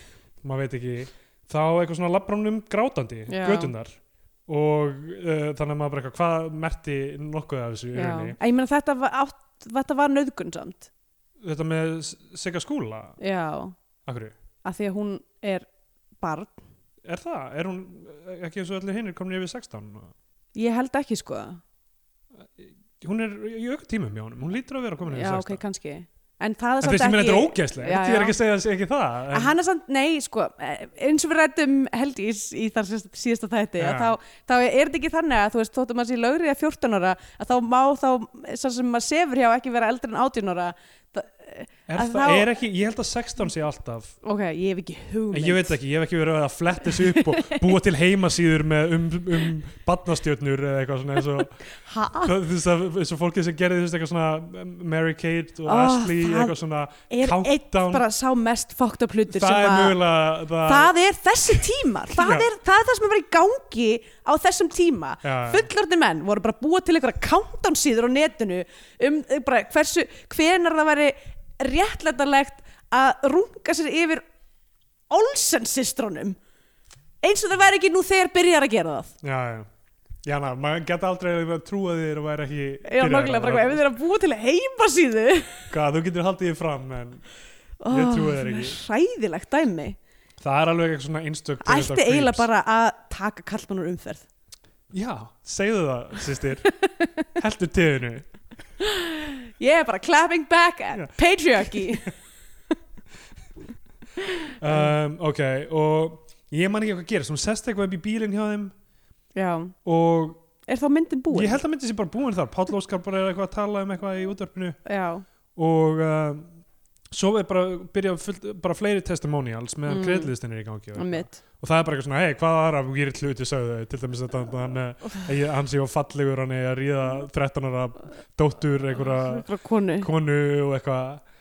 maður veit ekki þá eitthvað svona labbránum grátandi Já. götunar og uh, þannig að maður bara eitthvað hvað merti nokkuð af þessu í Já. rauninni En ég meina þetta var, átt- þetta var nöðgun samt þetta með S- Sigga skóla já, akkur, að því að hún er barn, er það? er hún eh, ekki eins og allir hinnir komin yfir 16? ég held ekki sko hún er í auka tímum hjá honum, hún lítur að vera komin já, yfir 16 ok, kannski en það er En þess samt að mér þetta er ekki ógæslegt, Já, ég er já. ekki að segja ekki það En... en, Hann er samt, nei, sko, eh, eins og við rættum heldís í þar síðasta- síðasta þætti, Já. að þá, þá er þetta ekki þannig að, þú veist, þóttum maður sé lögrið að 14 ára, að þá má þá, sá sem maður sefur hjá ekki vera eldri en 18 ára, er að það, þá- er ekki, ég held að 16 sé alltaf ok, ég hef ekki hugmynd. en ég veit ekki, ég hef ekki verið að fletta þessu upp og búa til heimasíður með um, um badnastjörnur eða eitthvað svona eins og Ha? það- þú veist að- eins og fólkið sem gerði þú veist, eitthvað svona um, Mary Kate og Ó, Ashley Ah, það eitthvað svona Er eitt countdown bara sá mest fókt upp hlutur það sem er að, mögulega það, það er þessi tímar, það, Já. er, það er það sem er verið í gangi á þessum tíma. Já. Fullorðni menn voru bara að búa til einhverja countdown síður á netinu um eh, bara hversu, hvenar það væri réttlætanlegt að runga sér yfir Olsen systrónum eins og það væri ekki nú þegar byrjar að gera það já, já Já, ná, maður geta aldrei trúið þér og væri ekki Já, nokkulega, bara hvað, ef þið er að búa til heimasíðu Hvað, þú getur haldið þér fram en Ég trúi þér ekki. Ræðilegt dæmi það er alveg eitthvað svona einstök tegund af Ætti eiginlega creeps. bara að taka kallmannur umferð Já, segðu það, sýstir Heldur teginu Ég er bara clapping back at Já. patriarchy um, Ok, og ég man ekki hvað gerist Hún sest eitthvað upp í bílinn hjá þeim Já, Og er þá myndin búin? ég held að myndi sér bara búin þar Páll Óskar bara er eitthvað að tala um eitthvað í útvarpinu Já, Og um, svo er bara byrja fullt, bara fleiri testimonials Mm. meðan mm. kreðlistin er í gangi og eitthvað. mitt og það er bara eitthvað svona, hei, hvað aðra výrit hluti sögðu þau? til dæmis þetta að hann, eh, eigi- hann sé á fallegur, hann er að ríða 13 ára dóttur einhverja Frá konu konu og eitthvað